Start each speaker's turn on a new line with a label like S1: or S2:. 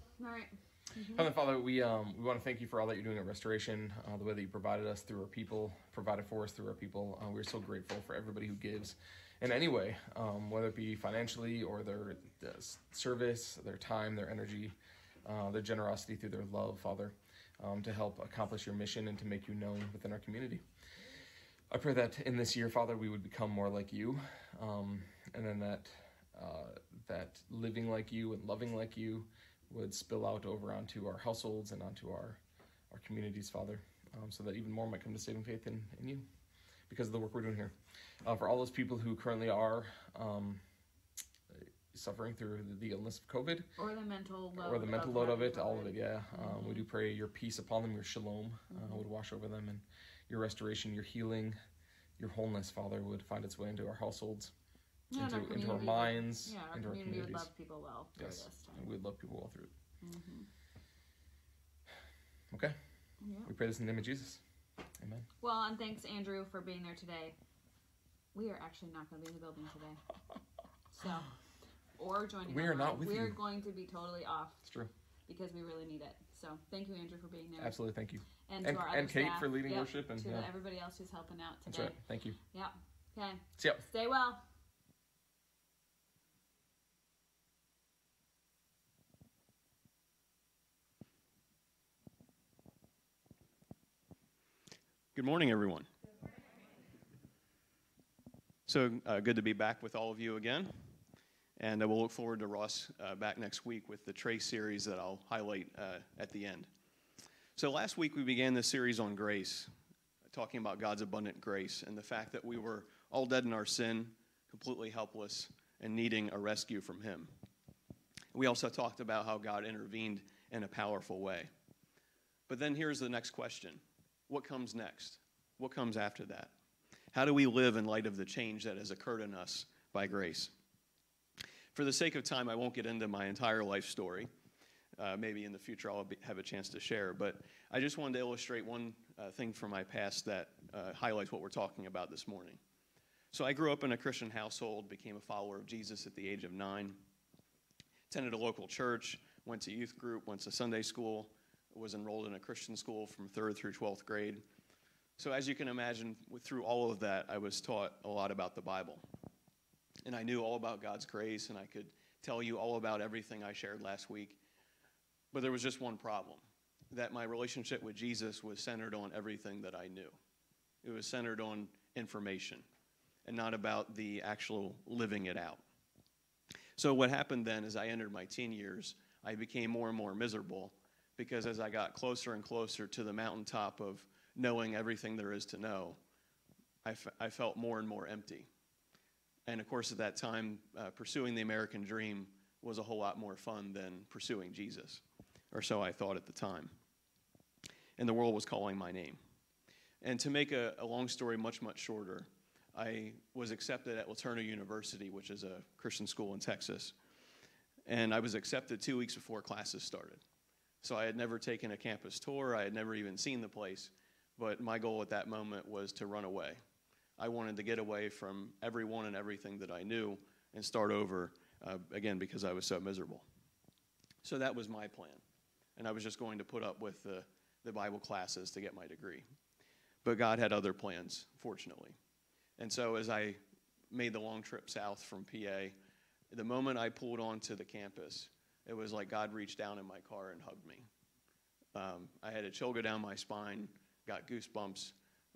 S1: All right.
S2: Heavenly Father, we um, we want to thank you for all that you're doing at Restoration, uh, the way that you provided us through our people, provided for us through our people. Uh, we're so grateful for everybody who gives in any way, um, whether it be financially or their service, their time, their energy, uh, their generosity through their love, Father, um, to help accomplish your mission and to make you known within our community. I pray that in this year, Father, we would become more like you, um, and then that uh, that living like you and loving like you would spill out over onto our households and onto our our communities, Father, um, so that even more might come to saving faith in, in you because of the work we're doing here. Uh, for all those people who currently are um, suffering through the, illness of COVID
S1: Or the mental load.
S2: or the mental load of it, all of it, yeah. Um, we do pray your peace upon them, your shalom uh, would wash over them, and your restoration, your healing, your wholeness, Father, would find its way into our households,
S1: Yeah,
S2: into, into our minds,
S1: Yeah, our
S2: into our
S1: community would
S2: communities.
S1: love people well through
S2: Yes,
S1: this time.
S2: and we'd love people well through it.
S1: Mhm.
S2: Okay,
S1: Yeah.
S2: we pray this in the name of Jesus. Amen.
S1: Well, and thanks, Andrew, for being there today. We are actually not going to be in the building today. So, or joining
S2: We are not with
S1: We are
S2: you.
S1: going to be totally off
S2: It's true.
S1: because we really need it. So, thank you, Andrew, for being there.
S2: Absolutely. Thank you.
S1: And,
S2: And-
S1: to our
S2: and
S1: other
S2: Kate
S1: staff.
S2: for leading
S1: Yep,
S2: worship and-
S1: to
S2: yeah.
S1: everybody else who's helping out today.
S2: That's right. Thank you.
S1: Yeah. Okay.
S2: See ya.
S1: Stay well.
S3: Good morning, everyone. So uh, good to be back with all of you again. And uh, we'll look forward to Ross uh, back next week with the Trace series that I'll highlight uh, at the end. So last week we began this series on grace, talking about God's abundant grace and the fact that we were all dead in our sin, completely helpless, and needing a rescue from Him. We also talked about how God intervened in a powerful way. But then here's the next question what comes next? What comes after that? How do we live in light of the change that has occurred in us by grace? For the sake of time, I won't get into my entire life story. Uh, maybe in the future I'll be, have a chance to share. But I just wanted to illustrate one uh, thing from my past that uh, highlights what we're talking about this morning. So I grew up in a Christian household, became a follower of Jesus at the age of nine, attended a local church, went to youth group, went to Sunday school, was enrolled in a Christian school from third through 12th grade. So, as you can imagine, through all of that, I was taught a lot about the Bible. And I knew all about God's grace, and I could tell you all about everything I shared last week. But there was just one problem that my relationship with Jesus was centered on everything that I knew. It was centered on information and not about the actual living it out. So, what happened then is I entered my teen years, I became more and more miserable because as I got closer and closer to the mountaintop of knowing everything there is to know, I, I felt more and more empty. And of course, at that time, uh, pursuing the American dream was a whole lot more fun than pursuing Jesus, or so I thought at the time. And the world was calling my name. And to make a, a long story much, much shorter, I was accepted at LeTourneau University, which is a Christian school in Texas. And I was accepted two weeks before classes started. So I had never taken a campus tour, I had never even seen the place. But my goal at that moment was to run away. I wanted to get away from everyone and everything that I knew and start over uh, again because I was so miserable. So that was my plan. And I was just going to put up with the, the Bible classes to get my degree. But God had other plans, fortunately. And so as I made the long trip south from PA, the moment I pulled onto the campus, it was like God reached down in my car and hugged me. Um, I had a chill go down my spine, got goosebumps.